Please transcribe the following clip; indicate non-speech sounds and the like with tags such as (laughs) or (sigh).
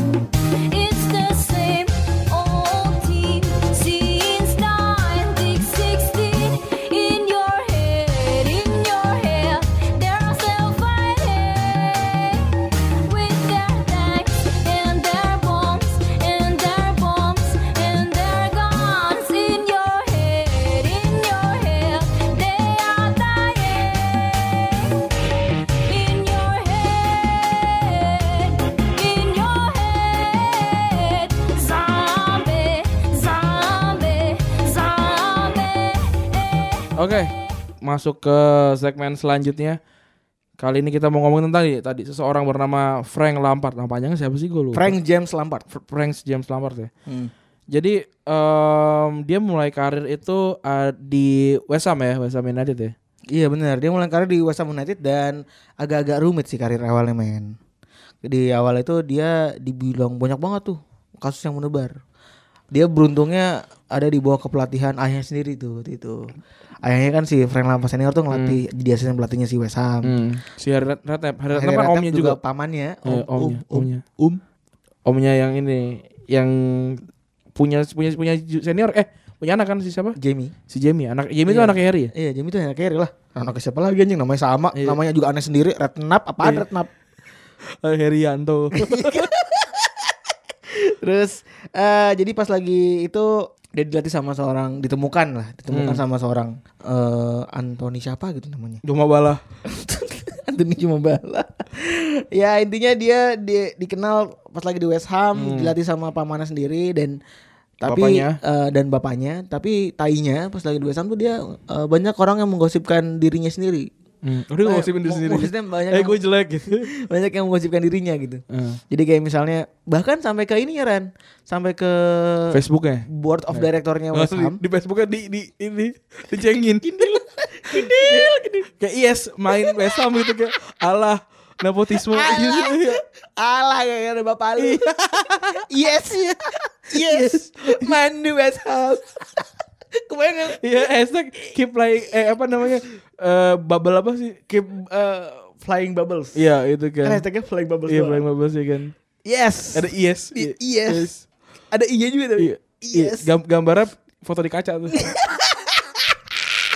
It's the same old team since 1916. In your head, in your head, they're still fighting with their tanks and their bombs and their bombs and their guns. In your head, in your head, they are dying. In your head, in your head, zombie, zombie, zombie. Oke, masuk ke segmen selanjutnya. Kali ini kita mau ngomong tentang tadi, tadi seseorang bernama Frank Lampard. Nama panjangnya siapa sih gue lupa. Frank James Lampard. Fr- Frank James Lampard ya. Hmm. Jadi em, dia mulai karir itu eh, di West Ham ya, West Ham United ya. Iya benar, dia mulai karir di West Ham United dan agak-agak rumit sih karir awalnya men. Di awal itu dia dibilang banyak banget tuh kasus yang menebar. Dia beruntungnya ada di bawah kepelatihan ayahnya sendiri tuh waktu itu. Ayahnya kan si Frank Lampard senior tuh ngelatih jadi asisten pelatihnya si West Ham. Hmm. Si Harry Redknapp, Harry Harry Redknapp kan Redknapp omnya juga. pamannya, Eh, om, om, omnya, om, omnya. om. Omnya yang ini yang punya punya punya senior eh punya anak kan si siapa? Jamie. Si Jamie. Anak Jamie itu anaknya (laughs) Harry ya? Iya, Jamie tuh anak Harry lah. Anak siapa lagi anjing namanya sama, Iya. namanya juga aneh sendiri, Redknapp apaan Redknapp. (laughs) Herianto. Terus eh jadi pas lagi itu dia dilatih sama seorang ditemukan lah, ditemukan sama seorang eh Anthony siapa gitu namanya. (laughs) Cuma bala. Anthony cuma bala. (laughs) ya intinya dia, dia dikenal pas lagi di West Ham, dilatih sama pamannya sendiri dan tapi Bapaknya. eh, dan bapaknya, tapi tainya pas lagi di West Ham tuh dia eh, banyak orang yang menggosipkan dirinya sendiri. Hmm. Udah ngosipin diri Eh, sendiri. maksudnya banyak Eh yang- gue jelek gitu. banyak yang menggosipkan dirinya gitu. Eh. Jadi kayak misalnya bahkan sampai ke ini ya Ran, sampai ke Facebooknya. board (laughs) of directornya Nggak West usah Nah. di, Ham. di Facebooknya di di ini (laughs) dicengin. Kindil. Kindil. Kayak yes main West Ham gitu kayak Allah nepotisme Iya, Alah. Alah ya ya Bapak Ali. yes. Yes. Main di West Ham. Kebayang Iya hashtag keep like eh apa namanya eh bubble apa sih keep eh, uh, Flying Bubbles. iya itu kan Hashtagnya Flying Bubbles. iya doang. flying bubble sih kan Yes. ada E yes I- yes. Ada iya juga tapi. Iya. Yes. Iya, gam- gambarnya foto di kaca (laughs) tuh